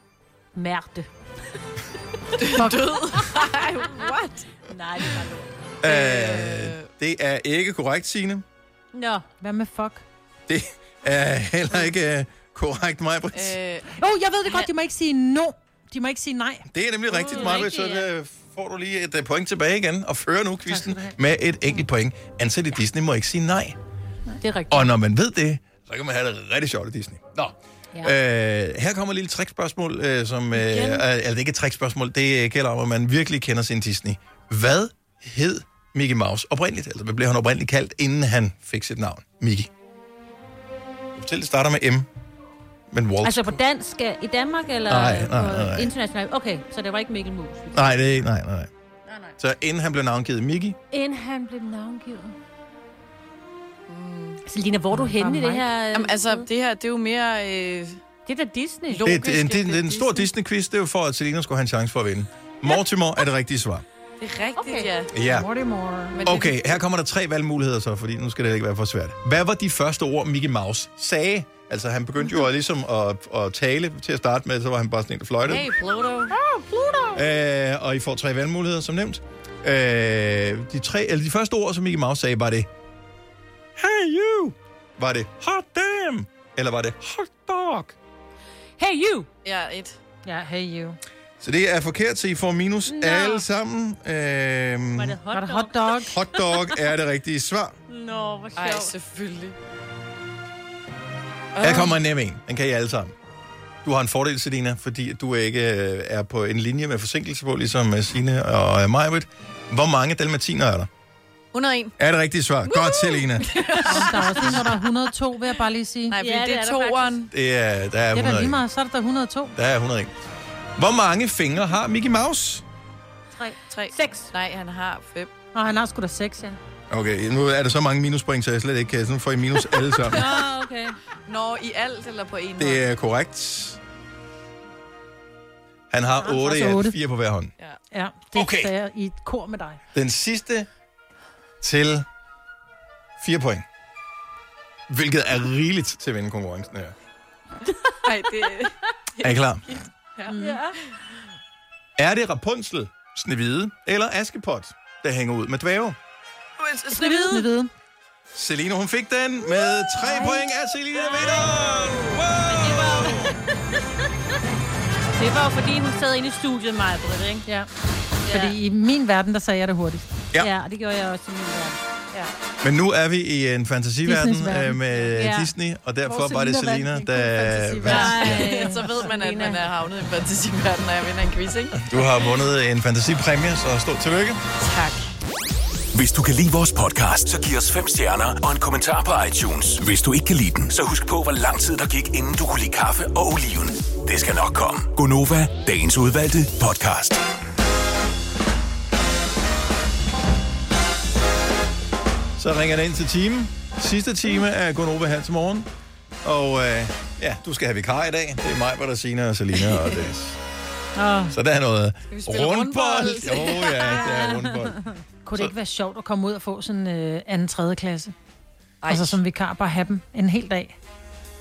Mærte. Død. Ej, what? Nej, det var lort. Øh, det er ikke korrekt, Signe. Nå. Hvad med fuck? Det er heller ikke øh, korrekt, mig. Åh, oh, jeg ved det godt, de må ikke sige no. De må ikke sige nej. Det er nemlig rigtigt, Uh, Maja, rigtigt, så øh, får du lige et øh, point tilbage igen, og fører nu quizzen med et enkelt point. Ansat i Disney må ikke sige nej. Det er rigtigt. Og når man ved det, så kan man have det rigtig sjovt i Disney. Nå. Ja. Øh, her kommer et lille trickspørgsmål, øh, som... Øh, Igen? er, altså, det er ikke et trickspørgsmål, det øh, gælder om, at man virkelig kender sin Disney. Hvad hed Mickey Mouse oprindeligt? Eller hvad blev han oprindeligt kaldt, inden han fik sit navn? Mickey. Jeg fortæller, det starter med M, men Walt... Altså på dansk øh, i Danmark, eller Nej, nej, på nej, nej. internationalt? Okay, så det var ikke Mikkel Mus. Nej, det er ikke... Nej, nej, nej. Så inden han blev navngivet Mickey, Inden han blev navngivet. Mm. Selina, hvor er du henne i det her? Jamen, altså, det her, det er jo mere... Øh, det er da Disney. Logisk, øh, det, er, det, det, det er en stor Disney-quiz. Det er jo for, at Selina skulle have en chance for at vinde. Mortimer er det rigtige svar. Det er rigtigt, okay. ja. Ja. Mortimer. Okay, her kommer der tre valgmuligheder så, fordi nu skal det ikke være for svært. Hvad var de første ord, Mickey Mouse sagde? Altså, han begyndte jo ligesom at, at tale til at starte med, så var han bare sådan en, der fløjtede. Hey, Pluto. Oh, Pluto. Øh, og I får tre valgmuligheder, som nævnt. Øh, de, tre, eller de første ord, som Mickey Mouse sagde, var det... Hey you! Var det hot damn? Eller var det hot dog? Hey you! Ja, et. Ja, hey you. Så det er forkert, så I får minus no. alle sammen. Øh, Var det hotdog? Var det hotdog? Hotdog er det rigtige svar. Nå, hvor sjovt. Ej, selvfølgelig. Ah. Her kommer en nem en. Den kan I alle sammen. Du har en fordel, Selina, fordi du ikke øh, er på en linje med forsinkelse på, ligesom øh, Signe og øh, Majbrit. Hvor mange dalmatiner er der? 101. Er det rigtige svar? Godt, Selina. Jamen, der er også en, hvor der er 102, vil jeg bare lige sige. Nej, fordi Ja, det det er er der toeren. Det er, der er Det er da lige 101. meget, så er der da 102. Der er 101. Hvor mange fingre har Mickey Mouse? 3. 3. 6. Nej, han har 5. Og han har sgu da 6, ja. Okay, nu er der så mange minuspoint, så jeg slet ikke kan. Sådan får I minus alle sammen. Nå, okay. Nå, i alt eller på en Det er korrekt. Han har har 8 i også otte. alt, 4 på hver hånd. Ja, det okay. sagde jeg i et kor med dig. Den sidste til 4 point. Hvilket er rigeligt til at vinde konkurrencen her. Nej, det... Er I klar? Ja. ja. Er det Rapunzel, Snevide eller Askepot, der hænger ud med dvæve? Snevide. Snevide. Selina, hun fik den med 3 point af Selina vinderen. Wow! Det var jo fordi, hun sad inde i studiet mig, Britt, ikke? Ja. Fordi i min verden, der sagde jeg det hurtigt. Ja. ja, og det gjorde jeg også i min verden. Ja. Men nu er vi i en fantasiverden Disneys verden. øh, med Ja. ja. Disney, og derfor Hvor var det Selina vandt Selina, der en øh, vandt. Nej, så ved man, at man er havnet i en fantasiverden, når jeg vinder en quiz, ikke? Du har vundet en fantasipræmie, så stort tillykke. Tak. Hvis du kan lide vores podcast, så giv os fem stjerner og en kommentar på iTunes. Hvis du ikke kan lide den, så husk på, hvor lang tid der gik, inden du kunne lide kaffe og oliven. Det skal nok komme. Gonova, Dagens udvalgte podcast. Så ringer det ind til timen. Sidste time er Gonova her til morgen. Og øh, ja, du skal have vikar i dag. Det er mig, hvor der Sina og Selina og det. Åh. Så der er noget vi spille rundbold. rundbold? Jo, ja, det er rundbold. Kunne det ikke være sjovt at komme ud og få sådan en øh, anden tredje klasse? Ej. Altså som vikar, bare have dem en hel dag.